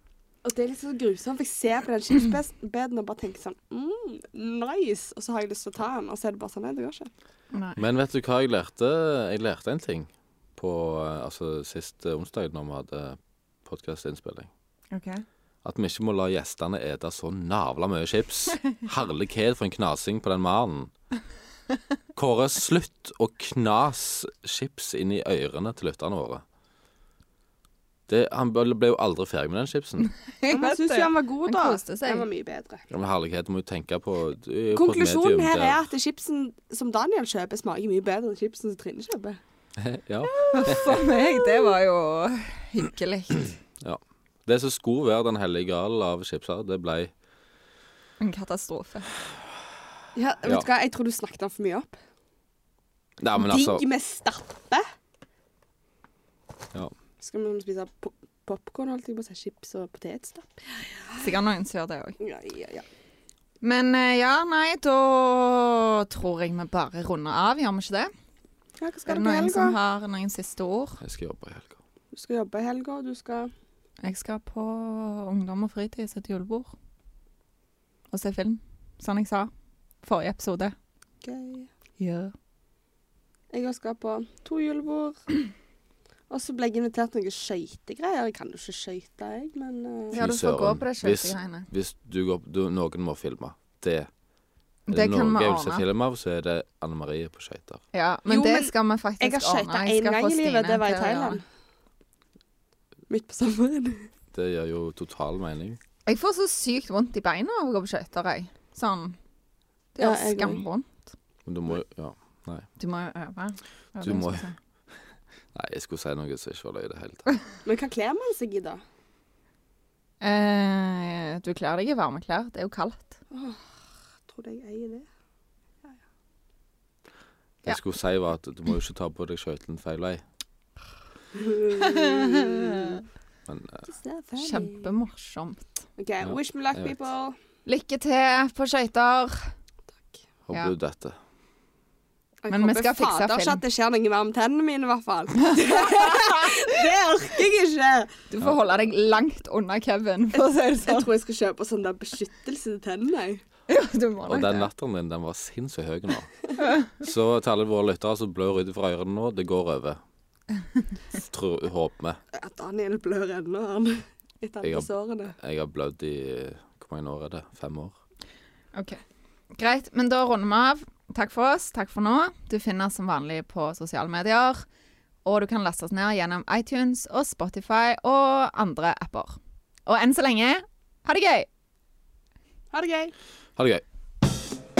og det er litt så grusomt, for jeg ser på den chipsbeden og bare tenker sånn mm, Nice! Og så har jeg lyst til å ta den, og så er det bare sånn Nei, det går ikke. Nei. Men vet du hva jeg lærte? Jeg lærte en ting på eh, altså, sist eh, onsdag når vi hadde podkastinnspilling. OK. At vi ikke må la gjestene ete så navla mye chips. Herlighet for en knasing på den mannen. Kåre, slutt å knas chips inn i ørene til lytterne våre. Det, han ble ble jo aldri ferdig med den chipsen. Men jeg syns jo han var god, Han da. koste seg. Den var mye bedre. Ja, men herlighet, må jo tenke på du er jo på et medium Konklusjonen her er der- at chipsen som Daniel kjøper, smaker mye bedre enn chipsen som Trine kjøper. ja. For meg, det var jo hyggelig. Det som skulle være den hellige galen av chipser, det ble En katastrofe. Ja, vet Ja. du hva, jeg tror du snakket han for mye opp. Nei, men altså Digg med stappe. Ja. Skal vi spise po popkorn og alt, jeg må si chips og potetstapp? Sikkert noen som gjør det òg. Ja, ja, ja. Men eh, ja, nei, da tror jeg vi bare runder av, gjør vi ikke det? Ja, hva Er skal det du på noen som helga? har noen siste ord? Jeg skal jobbe i helga. Du skal jobbe i helga, og du skal Jeg skal på Ungdom og fritid sitt julebord og se film. Sånn jeg sa forrige episode. Gøy. Ja. Jeg også skal på to julebord. Og så ble jeg invitert til noen skøytegreier. Jeg kan jo ikke skøyte, jeg, men eh, Ja, du Fy får gå søren. på det Hvis- skøytegreiene. Hvis du går du, Noen må filme. Det er Det kan noe vi jeg vil se ordne. film av, så er det Anne Marie på skøyter. Ja, men Jo, det men skal vi faktisk Jeg har ordne. skøyta skal én gang få i Stine livet. Det var i til å gjøre Thailand. det. Midt på sommeren. Det gjør jo total mening. Jeg får så sykt vondt i beina av å gå på skøyter, jeg. Sånn. Det Ja, gjør jeg går. skamvondt. Men du må jo ja. Du må jo øve. Du må- Nei, jeg skulle si noe som ikke var løye i det hele tatt. Men hva kler man seg i, da? Eh, du kler deg i varme klær. Det er jo kaldt. Tror du jeg eier det? Ja. Jeg skulle si var at du må jo ikke ta på deg skøytene feil vei. Men eh, Is that funny? Kjempemorsomt. OK, wish me luck, jeg vet. people. Lykke til på skøyter. håper Ja. du dette. Jeg Men vi håper skal fikse fader film. ikke at det skjer noe mer med tennene mine, i hvert fall. det orker jeg ikke. Du får holde deg langt unna Kevin, for å si det Jeg sånn. tror jeg skal kjøpe sånn der beskyttelse til tennene. jeg. Ja, du må Og nok den det. latteren din, den var sinnssykt høy nå. Så til alle våre lyttere som blør ut fra ørene nå, det går over. Tror, håper vi. At Daniel blør ennå, han. Etter Jeg alle har- sårene. Jeg har blødd i Hvor mange år er det? Fem år? OK. Greit, men da runder vi av. Takk for oss. Takk for nå. Du finner oss som vanlig på sosiale medier. Og du kan laste oss ned gjennom iTunes og Spotify og andre apper. Og enn så lenge ha det gøy! Ha det gøy. Ha det